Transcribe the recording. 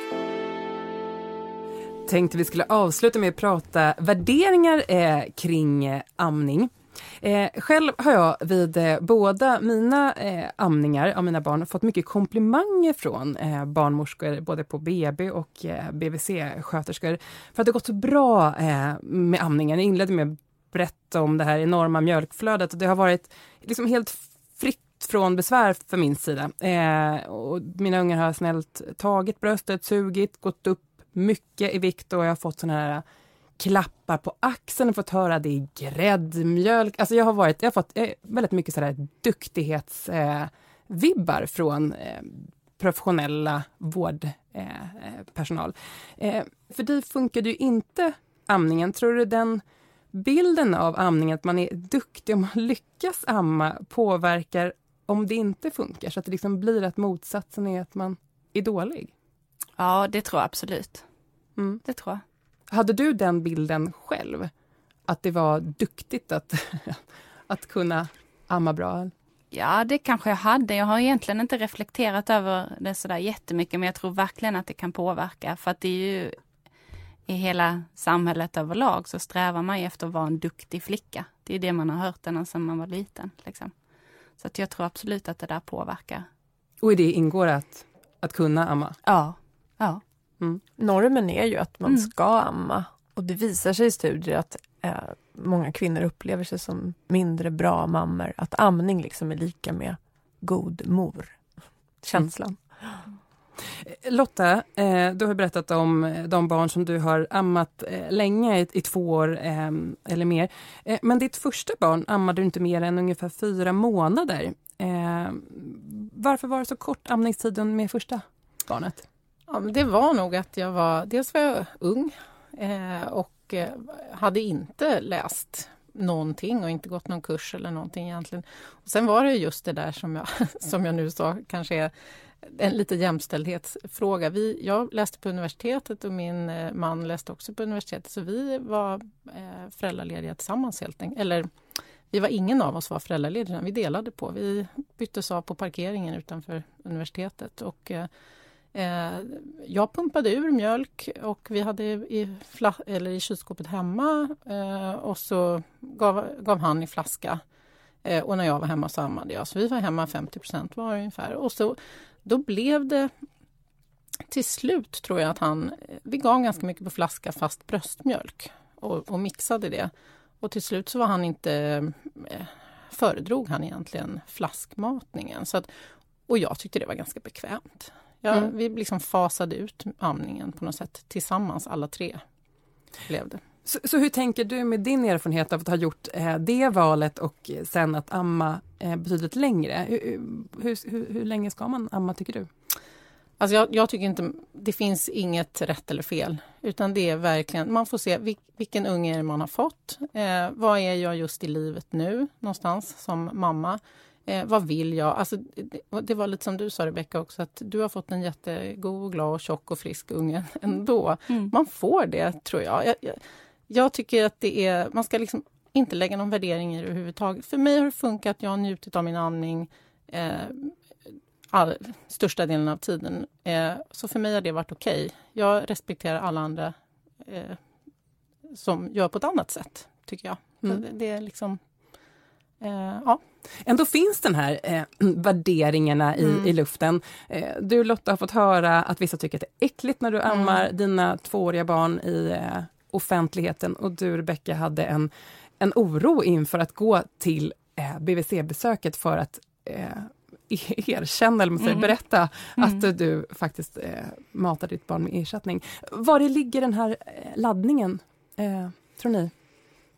tänkte vi skulle avsluta med att prata värderingar eh, kring eh, amning. Eh, själv har jag vid eh, båda mina eh, amningar av mina barn fått mycket komplimanger från eh, barnmorskor både på BB och eh, BVC-sköterskor för att det gått så bra eh, med amningen. Jag inledde med att berätta om det här enorma mjölkflödet och det har varit liksom helt fritt från besvär för min sida. Eh, och mina ungar har snällt tagit bröstet, sugit, gått upp mycket i vikt och jag har fått sådana här klappar på axeln och fått höra det är gräddmjölk. Alltså jag har varit, jag har fått eh, väldigt mycket sådär duktighetsvibbar eh, från eh, professionella vårdpersonal. Eh, eh, för dig funkar ju inte amningen. Tror du den bilden av amningen, att man är duktig och man lyckas amma, påverkar om det inte funkar? Så att det liksom blir att motsatsen är att man är dålig? Ja, det tror jag absolut. Mm. Det tror jag. Hade du den bilden själv? Att det var duktigt att, att kunna amma bra? Ja, det kanske jag hade. Jag har egentligen inte reflekterat över det sådär jättemycket, men jag tror verkligen att det kan påverka. För att det är ju i hela samhället överlag så strävar man efter att vara en duktig flicka. Det är det man har hört ända sedan man var liten. Liksom. Så att jag tror absolut att det där påverkar. Och i det ingår att, att kunna amma? Ja. ja. Mm. Normen är ju att man mm. ska amma och det visar sig i studier att eh, många kvinnor upplever sig som mindre bra mammor. Att amning liksom är lika med god mor. Känslan. Mm. Lotta, eh, du har berättat om de barn som du har ammat eh, länge, i, två år eh, eller mer. Eh, men ditt första barn ammade du inte mer än ungefär fyra månader. Eh, varför var det så kort amningstiden med första barnet? Ja, det var nog att jag var, dels var jag ung eh, och eh, hade inte läst någonting och inte gått någon kurs eller någonting egentligen. Och sen var det just det där som jag, som jag nu sa kanske är en lite jämställdhetsfråga. Vi, jag läste på universitetet och min eh, man läste också på universitetet så vi var eh, föräldralediga tillsammans helt enkelt. Eller vi var ingen av oss var föräldralediga, vi delade på. Vi byttes av på parkeringen utanför universitetet och eh, Eh, jag pumpade ur mjölk och vi hade i, eller i kylskåpet hemma eh, och så gav, gav han i flaska. Eh, och när jag var hemma så ammade jag. Så vi var hemma 50 var ungefär. Och så då blev det till slut tror jag att han, vi gav ganska mycket på flaska fast bröstmjölk och, och mixade det. Och till slut så var han inte, föredrog han egentligen flaskmatningen. Så att, och jag tyckte det var ganska bekvämt. Ja, mm. Vi liksom fasade ut amningen på något sätt tillsammans, alla tre. Blev det. Så, så, hur tänker du med din erfarenhet av att ha gjort eh, det valet och sen att amma eh, betydligt längre? Hur, hur, hur, hur, länge ska man amma tycker du? Alltså jag, jag, tycker inte, det finns inget rätt eller fel. Utan det är verkligen, man får se vil, vilken unge man har fått. Eh, vad är jag just i livet nu någonstans som mamma? Eh, vad vill jag? Alltså, det, det, var lite som du sa Rebecka också, att du har fått en jättegod, glad, tjock och frisk unge ändå. Mm. Man får det tror jag. jag, jag jag tycker att det är, man ska liksom inte lägga någon värdering i det överhuvudtaget. För mig har det funkat, jag har njutit av min andning eh, all, största delen av tiden. Eh, så för mig har det varit okej. Okay. Jag respekterar alla andra eh, som gör på ett annat sätt, tycker jag. Mm. Det, det, är liksom... Eh, ja. Ändå finns den här eh, värderingarna i, mm. i luften. Eh, du Lotta har fått höra att vissa tycker att det är äckligt när du mm. ammar mm. dina tvååriga barn i eh, offentligheten och du Rebecka hade en, en oro inför att gå till eh, BVC-besöket för att eh, erkänna, eller man säger, mm. berätta mm. att du faktiskt eh, matar ditt barn med ersättning. Var ligger den här laddningen, tror ni?